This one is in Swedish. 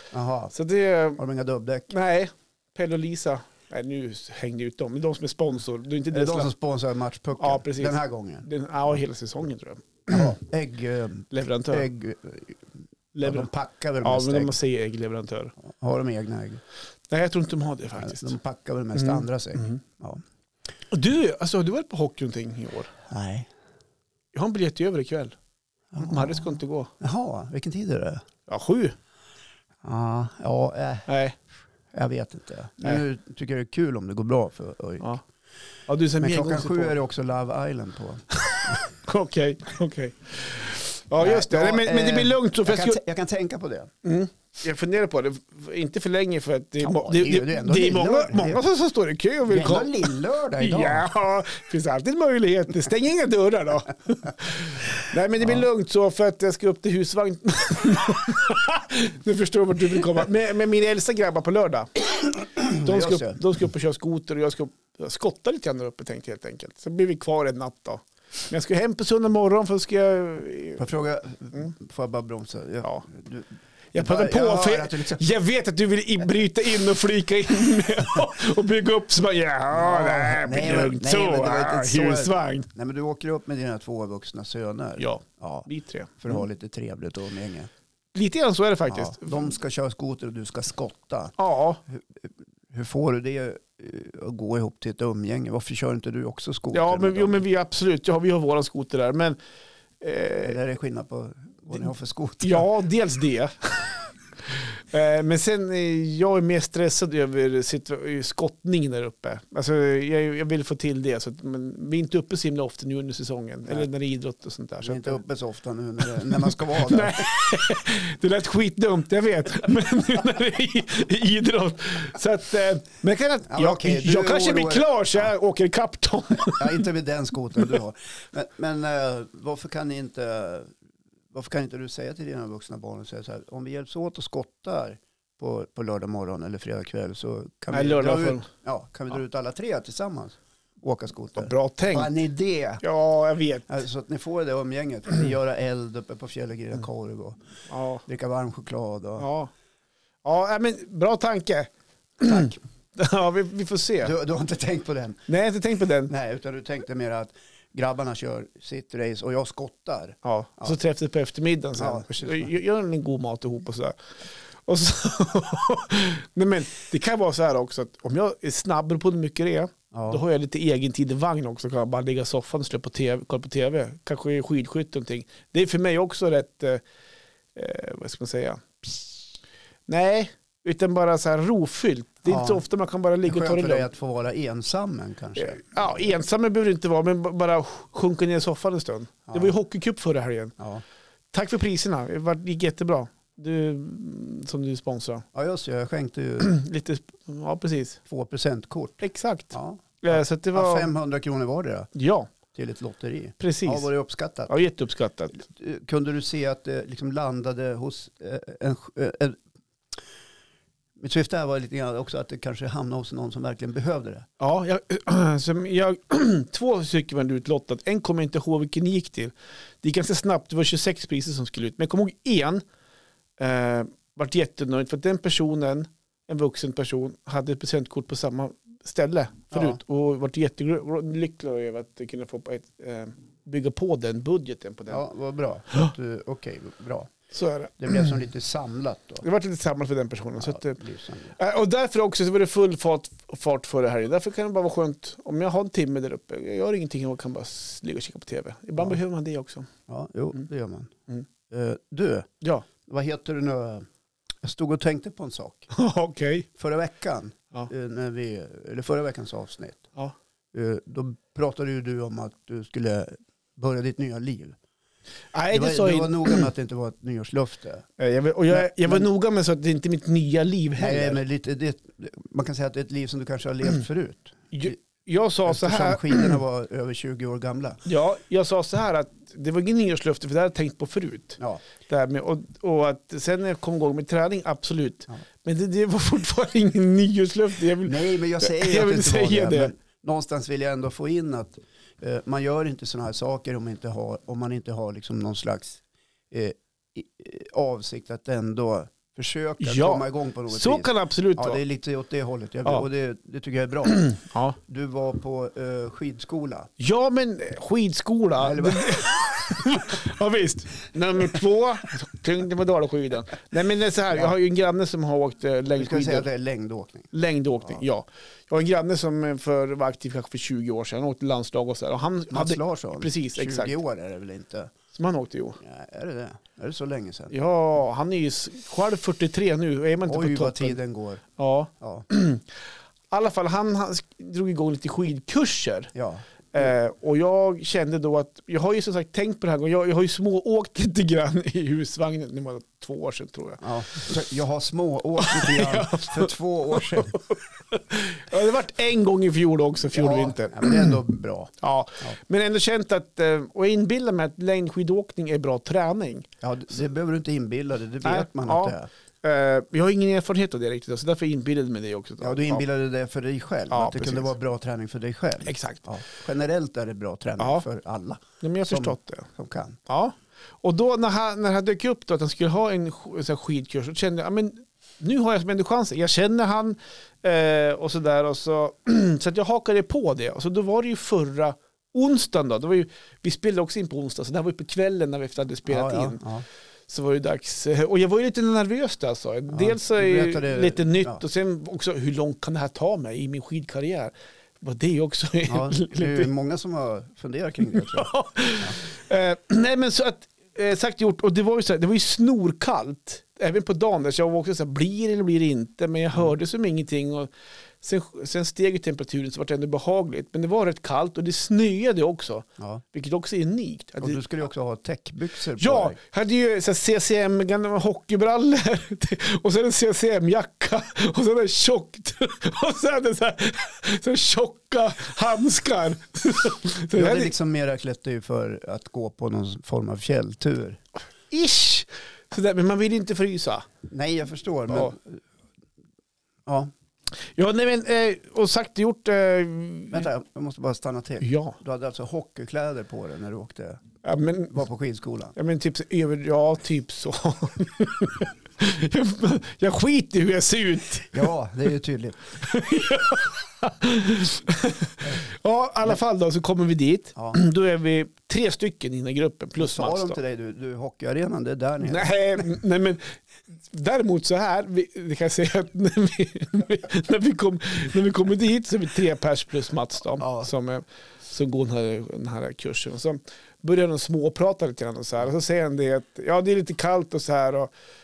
jaha. Så det, Har de inga dubbdäck? nej, Pelle och Lisa, nej nu hängde jag ut dem, det är de som är sponsor. Det är inte Är det deras de som last- sponsrar matchpucken? Ja, precis. Den här gången? den, ja, hela säsongen tror jag. Ja, ägg... eh, Leverantör. ägg eh, ja, de Leveran- packar väl ja, mest men ägg? de säger äggleverantör. Har de egna ägg? Nej, jag tror inte de har det faktiskt. De packar väl mest Mm. andras ägg? Ja. Och du, alltså har du varit på hockey någonting i år? Nej. Jag har en biljett över ikväll. Marre ska inte gå. Jaha, vilken tid är det? Ja, sju. Ja, ja eh, Nej. jag vet inte. Nej. Nu tycker jag det är kul om det går bra för ÖIK. Ja. Ja, du, sen Men mer klockan gånger sju på. är det också Love Island på. Okej, okej. Ja, Nej, just det. ja, Nej, men, men det eh, blir lugnt. Så för Jag jag, kan, skulle, t- jag kan tänka på det. mm, jag funderar på det. F- Inte för länge för att det är, Ja, må- det det, är ju- det, det är det, ändå är lilla- många, det- många som, som står i kö och Det vill är komma. ändå lördag idag. Ja, det finns alltid möjlighet. Stäng inga dörrar då. Nej, men det blir lugnt så för att jag ska upp till husvagn. nu förstår jag vart du vill komma. Med, med mina äldsta grabbar på lördag. De ska, Just det. upp, de ska upp och köra skoter och jag ska upp- jag skotta lite grann där uppe tänkte jag helt enkelt. Så blir vi kvar en natt då. Men jag ska hem på söndag morgon för ska jag... Får jag fråga, får jag bara bromsa? Jag, Ja. du, Jag passar Jag på hör för att jag, du liksom- jag vet att du vill i- bryta in och flika in med och bygga upp så bara, ja, nej, nej, men men- lugnt nej, så. men det var inte ah, så- Husvagn. nej men du åker upp med dina två vuxna söner. Ja, Ja, vi tre. för att ha lite trevligt och umgänge. Lite grann så är det Ja, faktiskt. de ska köra skoter och du ska skotta. Ja, Hur får du det eh, att gå ihop till ett umgänge? Varför kör inte du också skoter? ja men, med jo, dem? men vi absolut, ja, vi har våran skoter där. Men eh, Eller är det skillnad på vad ni har för skoter? ja, dels det. Eh, Men sen, eh, jag är mer stressad över situa- eh, skottning där uppe. Alltså, jag, jag vill få till det. Så att, men vi är inte uppe så himla ofta nu under säsongen. Nej. Eller när det är idrott och sånt där. Jag Så är att, inte uppe så ofta nu när, när man ska vara Nej. där. Det lät skitdumt, jag vet. Men nu när det är i- i idrott. Så att, eh, men jag, kan, men jag, okej, du jag kanske blir oroar- klar så jag åker ikapp dem. Ja, inte med den skotern du har. Men, men eh, varför, kan ni inte, varför kan inte du säga till dina vuxna barn och säga så här, om vi hjälps åt och skottar på, på lördag morgon eller fredag kväll så kan Nej, vi, lördag dra får- ut, ja, kan vi dra ut alla tre tillsammans. åka skoter. Bra tänkt. Vad en idé! Ja, jag vet. Så att ni får det umgänget. Ni göra eld uppe på fjället, grilla korv och Ja. dricka varm choklad. Och... Ja, ja nej, men bra tanke. Tack. ja, vi, vi får se. Du, du har inte tänkt på den? Nej, jag har inte tänkt på den. Nej, utan du tänkte mer att grabbarna kör sitt race och jag skottar. Ja, och så träffas vi på eftermiddagen sen. Ja, precis. och gör gör en god mat ihop och sådär. Och så, nej men, det kan vara så här också att om jag är snabbare på hur mycket det är, Ja. då har jag lite egen tid i vagn också. Kan jag bara ligga i soffan och slå på TV, kolla på tv. Kanske skidskytte och någonting. Det är för mig också rätt, eh, eh, vad ska man säga? Nej, utan bara så här rofyllt. Det är Ja. inte så ofta man kan bara ligga och Skönt ta det för dig lugnt. att få vara ensammen kanske. Ja, ensam behöver du inte vara, men b- bara sjunka ner i soffan en stund. Det var ju hockeycup förra helgen. Ja, Tack för priserna, det var- gick jättebra. Du, mm, som du sponsrar. ja just det, jag skänkte ju Lite, sp- ja precis. två presentkort. Exakt. Ja. Eh, Så att det Ja, var, 500 kronor var det då, ja till ett lotteri. precis. Ja, var det uppskattat? Eh, Ja, jätteuppskattat. Kunde du se att det liksom landade hos eh, en... eh, en mitt syfte här var lite grann också att det kanske hamnade hos någon som verkligen behövde det. Ja, jag, som jag, två stycken var utlottat. En kommer jag inte ihåg vilken det gick till. Det gick ganska snabbt, det var 26 priser som skulle ut. Men jag kommer ihåg en, eh, vart jättenöjd för att den personen, en vuxen person, hade ett presentkort på samma ställe förut. Och vart jättelycklig över att kunna få på ett, eh, bygga på den budgeten på den. Ja, vad bra. Så att du- Okej, bra. Så är det. Det blev som lite samlat då. Det vart lite samma för den personen. Mm. Så Ja, att, det eh, blir samlat. Eh, Och därför också så var det full fart, fart för det här. Därför kan det bara vara skönt om jag har en timme där uppe. Jag gör ingenting och kan bara s- ligga och kika på tv. Ibland Ja. behöver man det också. Ja, jo, Mm. det gör man. Mm. Eh, Du, Ja, vad heter du nu? Jag stod och tänkte på en sak. okej. Förra veckan, Ja. eh, när vi, eller förra veckans avsnitt, Ja. eh, då pratade ju du om att du skulle börja ditt nya liv. Nej, det det var, sa du jag var inte. noga med att det inte var ett nyårslöfte. Eh, Jag, var- och jag, jag var Men- noga med så att det inte är mitt nya liv Nej, heller. men lite, det, man kan säga att det är ett liv som du kanske har levt förut. jag, jag sa så Eftersom här. skidorna var över 20 år gamla. Ja, jag sa så här att det var ingen nyårslöfte för det hade jag tänkt på förut. Ja, Det här med, och, och att sen när jag kom igång med träning, absolut. Ja. Men det, det var fortfarande ingen nyårslöfte. Jag vill, Nej, men jag säger Jag ju att vill det inte var säga det. det. Men någonstans vill jag ändå få in att eh, man gör inte sådana här saker om, inte har, om man inte har liksom någon slags eh, i, eh, avsikt att ändå försöka Ja, komma igång på något så vis. kan det absolut ja, vara. det är lite åt det hållet. Jag, Ja. Och det, det tycker jag är bra. Ja. Du var på eh, skidskola. Ja, men skidskola. Eller vad? ja, visst. Nummer två, tyngden på dalskidan. Nej, men det är så här, jag har ju en granne som har åkt eh, Vi ska säga att längdskidor. det är längdåkning. Längdåkning, ja. Jag har en granne som eh, för, var aktiv kanske för 20 år sedan, åkte landslag och så här. Och han Mats hade, Larsson, precis, 20 exakt. år är det väl inte? som han åkte, jo. Ja, är det det? Är det så länge sedan? Ja, han är ju s- själv 43 nu, är man inte Oj på vad toppen? tiden går. Ja. Ja, I alla fall, han, han sk- drog igång lite skidkurser. ja. Eh, och jag kände då att, jag har ju som sagt tänkt på det här, och jag, jag har ju smååkt lite grann i husvagnen, det var två år sedan tror jag. Ja, så jag har smååkt lite grann för två år sedan. Ja, det varit en gång i fjol också, fjolvinter. Ja, men det är ändå bra. Ja. Men ändå känt att, eh, och jag inbillar mig att längdskidåkning är bra träning. Ja, det det behöver du inte inbilla dig, det vet Nej, man ja. att det är. Eh, Jag har ingen erfarenhet av det riktigt, så därför inbillade jag mig det också. Ja, du inbillade dig för dig själv, Ja, att det kunde precis. vara bra träning för dig själv. Ja, Exakt, Ja. Generellt är det bra träning Ja. för alla Nej, men jag har Som- förstått det. som kan. Ja. Och då när han, när han dök upp då, att han skulle ha en sk- så här skidkurs, så kände jag, ja, men nu har jag som ändå chansen. Jag känner han eh, och sådär. och Så, så att jag hakade på det. Och så då var det ju förra onsdagen då. Det var ju, vi spelade också in på onsdag, så det här var ju på kvällen när vi efter hade spelat ja, in. Ja, Så var det ju dags. eh, Och jag var ju lite nervös där alltså. Dels så är du ju berättade- lite nytt ja. och sen också hur långt kan det här ta mig i min skidkarriär? Vad Det är ju också ja. ja, det är ju många som har funderat kring det. Tror jag. Eh, nej men så att, eh, sagt gjort, och det var ju så här, det var ju snorkallt. Även på dagen där, så jag var också så här, blir det eller blir det inte? Men jag hörde som ingenting. Och sen, sen steg ju temperaturen så var det ändå behagligt. Men det var rätt kallt och det snöade också, Ja. vilket också är unikt. Att Och det- du skulle ju också ha täckbyxor på Ja, dig. jag hade ju så här CCM, gamla hockeybrallor och sen en CCM-jacka och sen en tjock, och sen en så här, så här tjocka handskar. Så Du jag hade hade- liksom mera klätt dig för att gå på någon form av fjälltur. ish. Så där, men man vill inte frysa. Nej, jag förstår. Men, Ja. ja. Ja, nej men, eh, och sagt och gjort. Eh, Vänta, jag måste bara stanna till. Ja. Du hade alltså hockeykläder på dig när du åkte, ja, men var på skidskolan? Ja men typ, så- över- ja, typ så. jag, jag skiter i hur jag ser ut. Ja, det är ju tydligt. Ja, i alla fall då så kommer vi dit. Ja. Då är vi tre stycken i den här gruppen plus Sa Mats de då. till dig, du, du hockeyarenan, det är där nere. Nej, m- nej, men däremot så här, vi, vi kan säga att när vi, när, vi kom, när vi kommer dit så är vi tre pers plus Mats då, Ja. som, eh, som går den här, den här kursen. Och så börjar de småprata lite grann och så här, och så säger han det att ja, det är lite kallt och så här och,